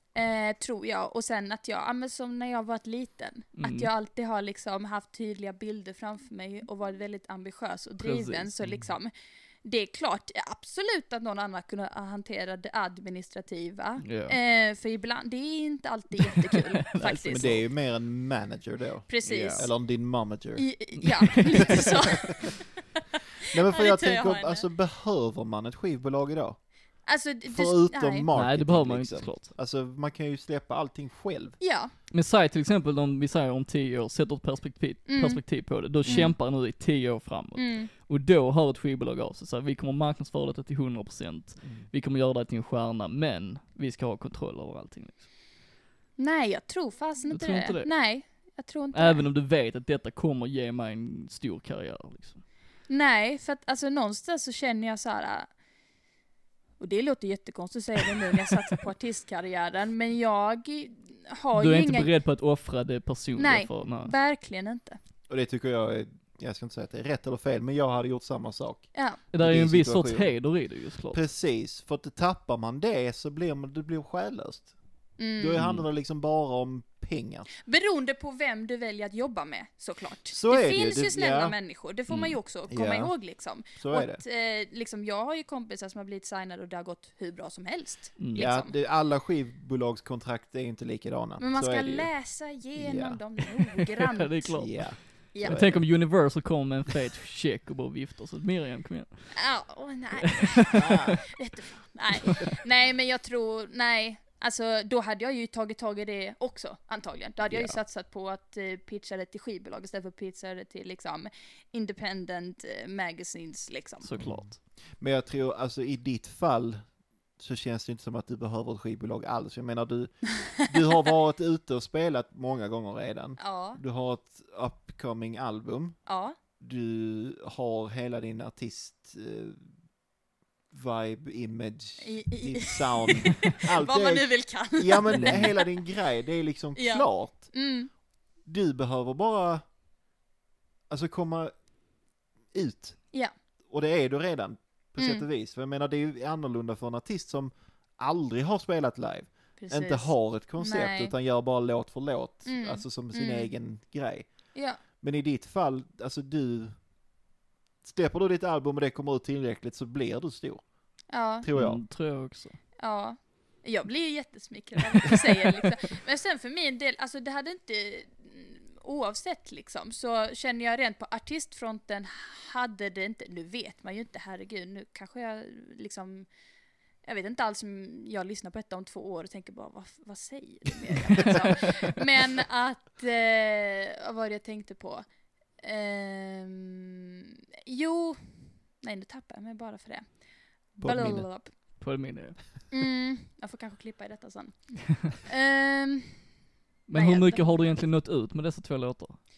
eh, tror jag. Och sen att jag, ja, men som när jag varit liten, Mm. att jag alltid har liksom haft tydliga bilder framför mig och varit väldigt ambitiös och driven. Precis, Så liksom, det är klart, absolut att någon annan kunde hantera det administrativa. Ja. Eh, för ibland, det är inte alltid jättekul Men faktiskt. det är ju mer en manager då. Precis. Eller din manager. I, ja, lite så. Nej men för Ja, det jag tror jag tänker, har henne. alltså behöver man ett skivbolag idag? Alltså, du, Förutom nej. marketing Nej det behöver man ju liksom. inte såklart. Alltså man kan ju släppa allting själv. Ja, Men säg till exempel om vi säger om tio år, sätter ett perspektiv, Mm. perspektiv på det, då kämpar nu i tio år framåt. mm, Och då hör ett skivbolag av sig så här, vi kommer marknadsföra detta till 100%, Mm. vi kommer göra det till en stjärna, men vi ska ha kontroll över allting. Liksom. nej jag tror fasen Du inte, tror det. inte det? Nej, jag tror inte det. Även om du vet att detta kommer ge mig en stor karriär liksom. Nej, för att alltså någonstans så känner jag så här. äh, Och det låter jättekonstigt att säga det nu när jag satsar på artistkarriären, men jag har Du är ju inte inga... beredd på att offra det personliga Nej. för, nej. Verkligen inte. Och det tycker jag är, jag ska inte säga att det är rätt eller fel, men jag hade gjort samma sak. Ja, Det där är ju en Din viss sorts situation. heder i det ju såklart. Precis, för att tappar man det så blir man, det blir själlöst. Då mm. handlar det liksom bara om pengar. Beroende på vem du väljer att jobba med såklart. Så det är det ju, finns det- ju snälla ja. Mm. människor, det får man ju också komma Ja. ihåg liksom. Så och är det. att, eh, liksom. Jag har ju kompisar som har blivit signade och det har gått hur bra som helst. Mm. Liksom. Ja, det, alla skivbolagskontrakt är ju inte likadana. Men man så ska är det ju. läsa igenom Ja. dem noggrant. det är klart. Ja. Ja. Men tänk om Universal kom med en fet check och bara viftar så att Miriam kom igen. Ja, åh, nej. Vet du fan, nej. nej, men jag tror, nej. Alltså då hade jag ju tagit tag i det också antagligen. Då hade jag ju Ja. satsat på att eh, pitcha det till skivbolag istället för att pitcha det till liksom independent eh, magazines liksom. Såklart. Men jag tror, alltså i ditt fall så känns det inte som att du behöver ett skivbolag alls. Jag menar du, du har varit ute och spelat många gånger redan. Ja, Du har ett upcoming album. ja, Du har hela din artist eh, vibe, image, I- i- ditt sound. Allt vad det man nu är, vill kan. ja men hela din grej, det är liksom Ja. klart. Mm, Du behöver bara, alltså komma ut. ja, Och det är du redan, på Mm. sätt och vis. För jag menar, det är ju annorlunda för en artist som aldrig har spelat live, precis. inte har ett koncept Nej. utan gör bara låt för låt, Mm. alltså som sin Mm. egen grej. Ja, Men i ditt fall, alltså du, släpper du ditt album och det kommer ut tillräckligt så blir du stor, ja, tror jag. Mm, tror jag också. ja. Jag blir ju jättesmickrad av vad du säger liksom. Men sen för min del, alltså det hade inte, mm, oavsett liksom, så känner jag rent på artistfronten hade det inte, nu vet man ju inte, herregud, nu kanske jag liksom, jag vet inte alls om jag lyssnar på detta om två år och tänker bara, vad, vad säger du mer? Liksom. Men att, eh, vad var det jag tänkte på? Ehm, jo, nej nu tappar jag mig bara för det. Poddminne. Blablabla. Påminner jag. Mm, jag får kanske klippa i detta sen. Ehm, Men Nej, hur jag- mycket har du egentligen nått ut med dessa två låtar?